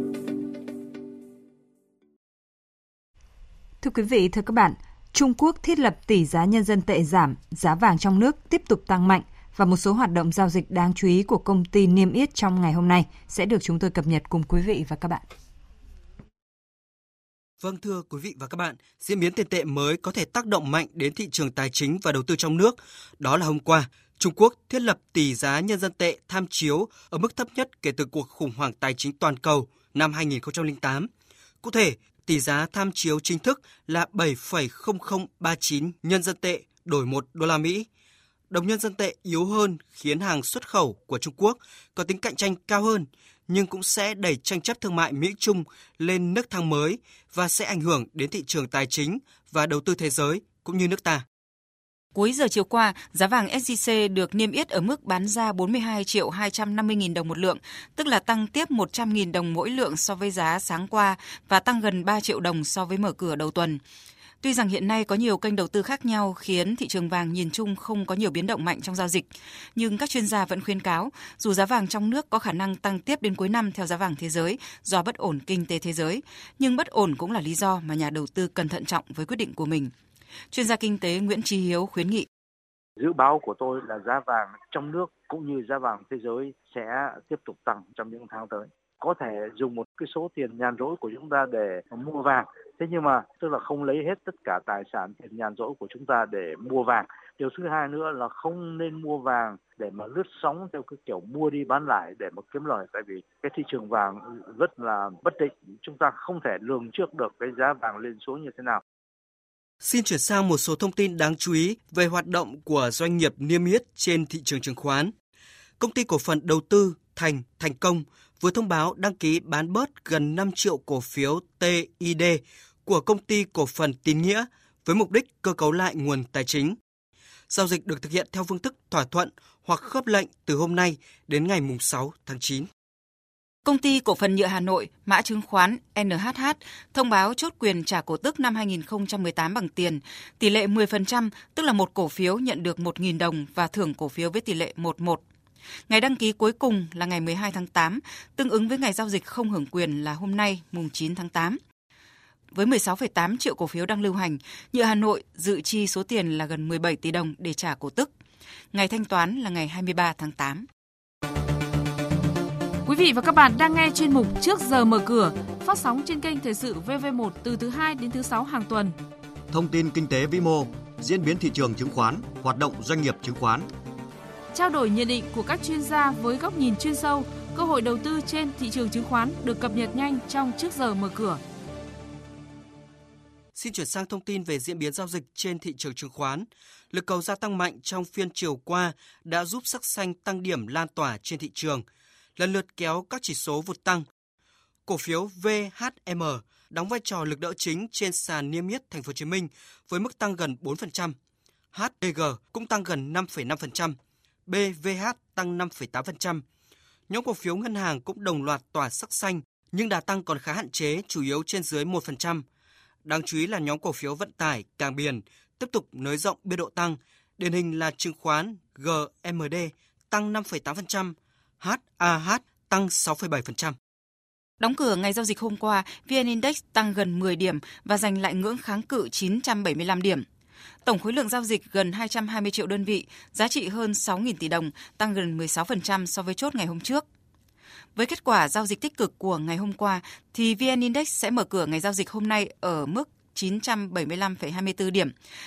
Thưa quý vị, thưa các bạn, Trung Quốc thiết lập tỷ giá nhân dân tệ giảm, giá vàng trong nước tiếp tục tăng mạnh và một số hoạt động giao dịch đáng chú ý của công ty niêm yết trong ngày hôm nay sẽ được chúng tôi cập nhật cùng quý vị và các bạn. Vâng thưa quý vị và các bạn, diễn biến tiền tệ mới có thể tác động mạnh đến thị trường tài chính và đầu tư trong nước. Đó là hôm qua, Trung Quốc thiết lập tỷ giá nhân dân tệ tham chiếu ở mức thấp nhất kể từ cuộc khủng hoảng tài chính toàn cầu năm 2008. Cụ thể, tỷ giá tham chiếu chính thức là 7,0039 nhân dân tệ đổi 1 đô la Mỹ. Đồng nhân dân tệ yếu hơn khiến hàng xuất khẩu của Trung Quốc có tính cạnh tranh cao hơn, nhưng cũng sẽ đẩy tranh chấp thương mại Mỹ-Trung lên nước thang mới và sẽ ảnh hưởng đến thị trường tài chính và đầu tư thế giới cũng như nước ta. Cuối giờ chiều qua, giá vàng SJC được niêm yết ở mức bán ra 42 triệu 250 nghìn đồng một lượng, tức là tăng tiếp 100 nghìn đồng mỗi lượng so với giá sáng qua và tăng gần 3 triệu đồng so với mở cửa đầu tuần. Tuy rằng hiện nay có nhiều kênh đầu tư khác nhau khiến thị trường vàng nhìn chung không có nhiều biến động mạnh trong giao dịch, nhưng các chuyên gia vẫn khuyên cáo dù giá vàng trong nước có khả năng tăng tiếp đến cuối năm theo giá vàng thế giới do bất ổn kinh tế thế giới, nhưng bất ổn cũng là lý do mà nhà đầu tư cần thận trọng với quyết định của mình. Chuyên gia kinh tế Nguyễn Trí Hiếu khuyến nghị. Dự báo của tôi là giá vàng trong nước cũng như giá vàng thế giới sẽ tiếp tục tăng trong những tháng tới. Có thể dùng một cái số tiền nhàn rỗi của chúng ta để mua vàng. Thế nhưng mà, tức là không lấy hết tất cả tài sản tiền nhàn rỗi của chúng ta để mua vàng. Điều thứ hai nữa là không nên mua vàng để mà lướt sóng theo cái kiểu mua đi bán lại để mà kiếm lời tại vì cái thị trường vàng rất là bất định chúng ta không thể lường trước được cái giá vàng lên xuống như thế nào Xin chuyển sang một số thông tin đáng chú ý về hoạt động của doanh nghiệp niêm yết trên thị trường chứng khoán. Công ty cổ phần đầu tư Thành Thành Công vừa thông báo đăng ký bán bớt gần 5 triệu cổ phiếu TID của công ty cổ phần Tín Nghĩa với mục đích cơ cấu lại nguồn tài chính. Giao dịch được thực hiện theo phương thức thỏa thuận hoặc khớp lệnh từ hôm nay đến ngày 6 tháng 9. Công ty cổ phần nhựa Hà Nội, mã chứng khoán NHH thông báo chốt quyền trả cổ tức năm 2018 bằng tiền, tỷ lệ 10%, tức là một cổ phiếu nhận được 1.000 đồng và thưởng cổ phiếu với tỷ lệ 11. Ngày đăng ký cuối cùng là ngày 12 tháng 8, tương ứng với ngày giao dịch không hưởng quyền là hôm nay, mùng 9 tháng 8. Với 16,8 triệu cổ phiếu đang lưu hành, Nhựa Hà Nội dự chi số tiền là gần 17 tỷ đồng để trả cổ tức. Ngày thanh toán là ngày 23 tháng 8. Quý vị và các bạn đang nghe chuyên mục Trước giờ mở cửa, phát sóng trên kênh Thời sự VV1 từ thứ 2 đến thứ 6 hàng tuần. Thông tin kinh tế vĩ mô, diễn biến thị trường chứng khoán, hoạt động doanh nghiệp chứng khoán. Trao đổi nhận định của các chuyên gia với góc nhìn chuyên sâu, cơ hội đầu tư trên thị trường chứng khoán được cập nhật nhanh trong Trước giờ mở cửa. Xin chuyển sang thông tin về diễn biến giao dịch trên thị trường chứng khoán. Lực cầu gia tăng mạnh trong phiên chiều qua đã giúp sắc xanh tăng điểm lan tỏa trên thị trường – lần lượt kéo các chỉ số vụt tăng. Cổ phiếu VHM đóng vai trò lực đỡ chính trên sàn niêm yết Thành phố Hồ Chí Minh với mức tăng gần 4%. HDG cũng tăng gần 5,5%, BVH tăng 5,8%. Nhóm cổ phiếu ngân hàng cũng đồng loạt tỏa sắc xanh nhưng đà tăng còn khá hạn chế, chủ yếu trên dưới 1%. Đáng chú ý là nhóm cổ phiếu vận tải, cảng biển tiếp tục nới rộng biên độ tăng, điển hình là chứng khoán GMD tăng 5,8%, HAH tăng 6,7%. Đóng cửa ngày giao dịch hôm qua, VN Index tăng gần 10 điểm và giành lại ngưỡng kháng cự 975 điểm. Tổng khối lượng giao dịch gần 220 triệu đơn vị, giá trị hơn 6.000 tỷ đồng, tăng gần 16% so với chốt ngày hôm trước. Với kết quả giao dịch tích cực của ngày hôm qua, thì VN Index sẽ mở cửa ngày giao dịch hôm nay ở mức 975,24 điểm.